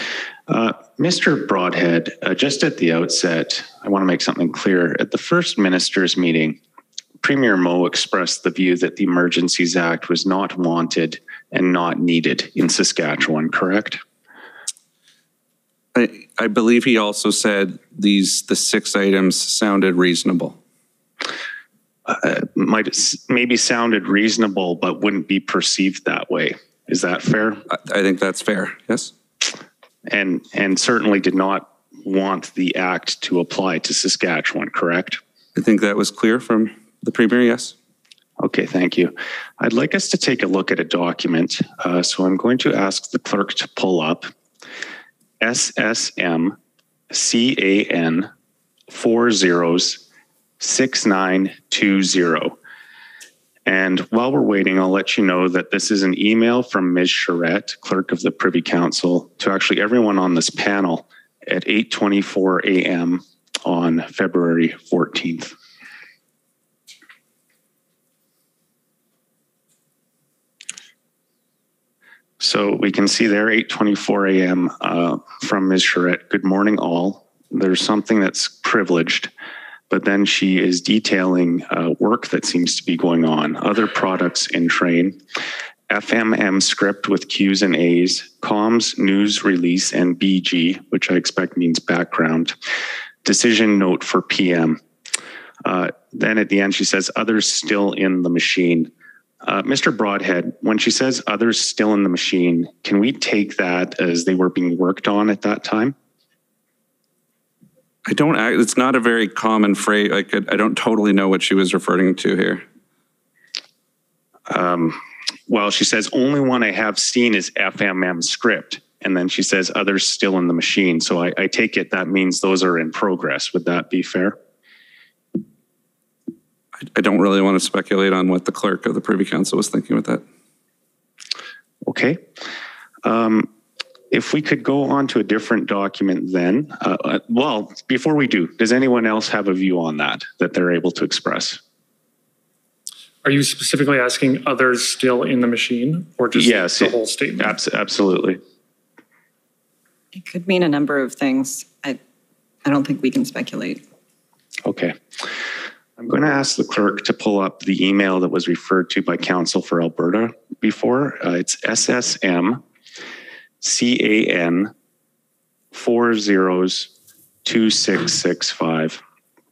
Uh, Mr. Brodhead, uh, just at the outset, I want to make something clear. At the first ministers' meeting, Premier Moe expressed the view that the Emergencies Act was not wanted and not needed in Saskatchewan, correct? I, I believe he also said these, the six items sounded reasonable. Uh, might maybe sounded reasonable, but wouldn't be perceived that way. Is that fair? I, think that's fair, yes? And and certainly did not want the act to apply to Saskatchewan, correct? I think that was clear from the Premier, yes? Okay, thank you. I'd like us to take a look at a document. Uh, so I'm going to ask the clerk to pull up SSM CAN four zeros 6920. And while we're waiting, I'll let you know that this is an email from Ms. Charette, clerk of the Privy Council, to actually everyone on this panel at 8:24 a.m. on February 14th. So we can see there 8:24 a.m. Uh, from Ms. Charette. Good morning, all. There's something that's privileged, but then she is detailing uh, work that seems to be going on. Other products in train. FMM script with Q's and A's, comms, news release, and BG, which I expect means background. Decision note for PM. Uh, then at the end, she says, others still in the machine. Uh, Mr. Brodhead, when she says others still in the machine, can we take that as they were being worked on at that time? I don't, Act, it's not a very common phrase. Like, I don't totally know what she was referring to here. Um, well, she says, only one I have seen is FMM script. And then she says, others still in the machine. So I, I take it that means those are in progress. Would that be fair? I don't really want to speculate on what the clerk of the Privy Council was thinking with that. Okay. Um, if we could go on to a different document then, uh, uh, well, before we do, does anyone else have a view on that that they're able to express? Are you specifically asking others still in the machine or just yes, the whole statement? Abs- absolutely. It could mean a number of things. I, I don't think we can speculate. Okay. I'm going to ask the clerk to pull up the email that was referred to by Counsel for Alberta before. Uh, it's SSM CAN four zeros two six six five.